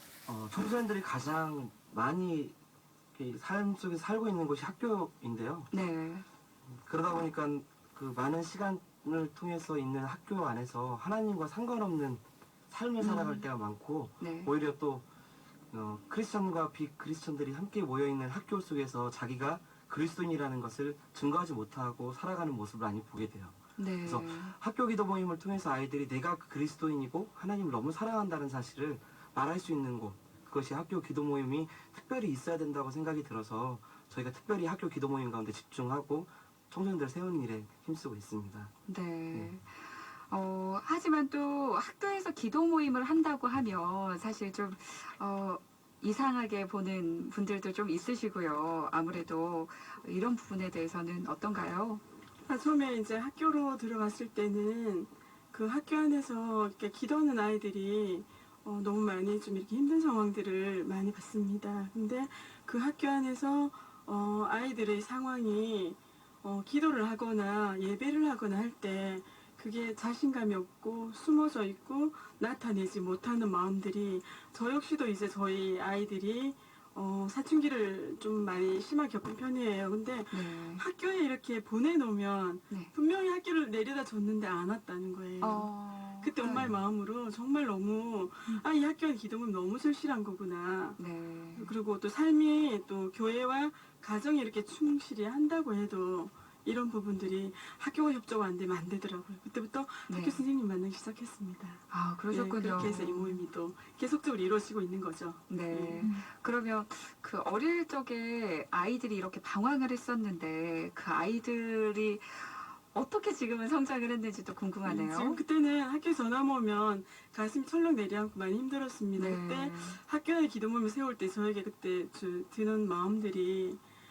어, 청소년들이 가장 많이 이삶 속에 살고 있는 곳이 학교인데요. 네. 그러다 보니까 그 많은 시간을 통해서 있는 학교 안에서 하나님과 상관없는 삶을 살아갈 음. 때가 많고 네. 오히려 또 어, 크리스천과 비크리스천들이 함께 모여 있는 학교 속에서 자기가 그리스도인이라는 것을 증거하지 못하고 살아가는 모습을 많이 보게 돼요. 네. 그래서 학교 기도 모임을 통해서 아이들이 내가 그 그리스도인이고 하나님을 너무 사랑한다는 사실을 말할 수 있는 곳 그것이 학교 기도 모임이 특별히 있어야 된다고 생각이 들어서 저희가 특별히 학교 기도 모임 가운데 집중하고 청소년들 세우는 일에 힘쓰고 있습니다. 네. 어, 하지만 또 학교에서 기도 모임을 한다고 하면 사실 좀, 어, 이상하게 보는 분들도 좀 있으시고요. 아무래도 이런 부분에 대해서는 어떤가요? 아, 처음에 이제 학교로 들어갔을 때는 그 학교 안에서 이렇게 기도하는 아이들이 어, 너무 많이 좀 이렇게 힘든 상황들을 많이 봤습니다. 근데 그 학교 안에서 어, 아이들의 상황이 어, 기도를 하거나 예배를 하거나 할 때 그게 자신감이 없고 숨어져 있고 나타내지 못하는 마음들이 저 역시도 이제 저희 아이들이 어, 사춘기를 좀 많이 심하게 겪은 편이에요. 근데 네. 학교에 이렇게 보내놓으면 네. 분명히 학교를 내려다 줬는데 안 왔다는 거예요. 어, 그때 엄마의 네. 마음으로 정말 너무 아 이 학교에 기도면 너무 절실한 거구나. 네. 그리고 또 삶이 또 교회와 가정이 이렇게 충실히 한다고 해도 이런 부분들이 학교가 협조가 안 되면 안 되더라고요. 그때부터 네. 학교 선생님 만나기 시작했습니다. 아, 네, 그러셨군요. 그렇게 해서 이 모임이 또 계속적으로 이루어지고 있는 거죠. 네. 그러면 그 어릴 적에 아이들이 이렇게 방황을 했었는데 그 아이들이 어떻게 지금은 성장을 했는지도 궁금하네요. 지금 그때는 학교 전화 오면 가슴이 철렁 내려앉고 많이 힘들었습니다. 네. 그때 학교에 기도 모임을 세울 때 저에게 그때 주, 드는 마음들이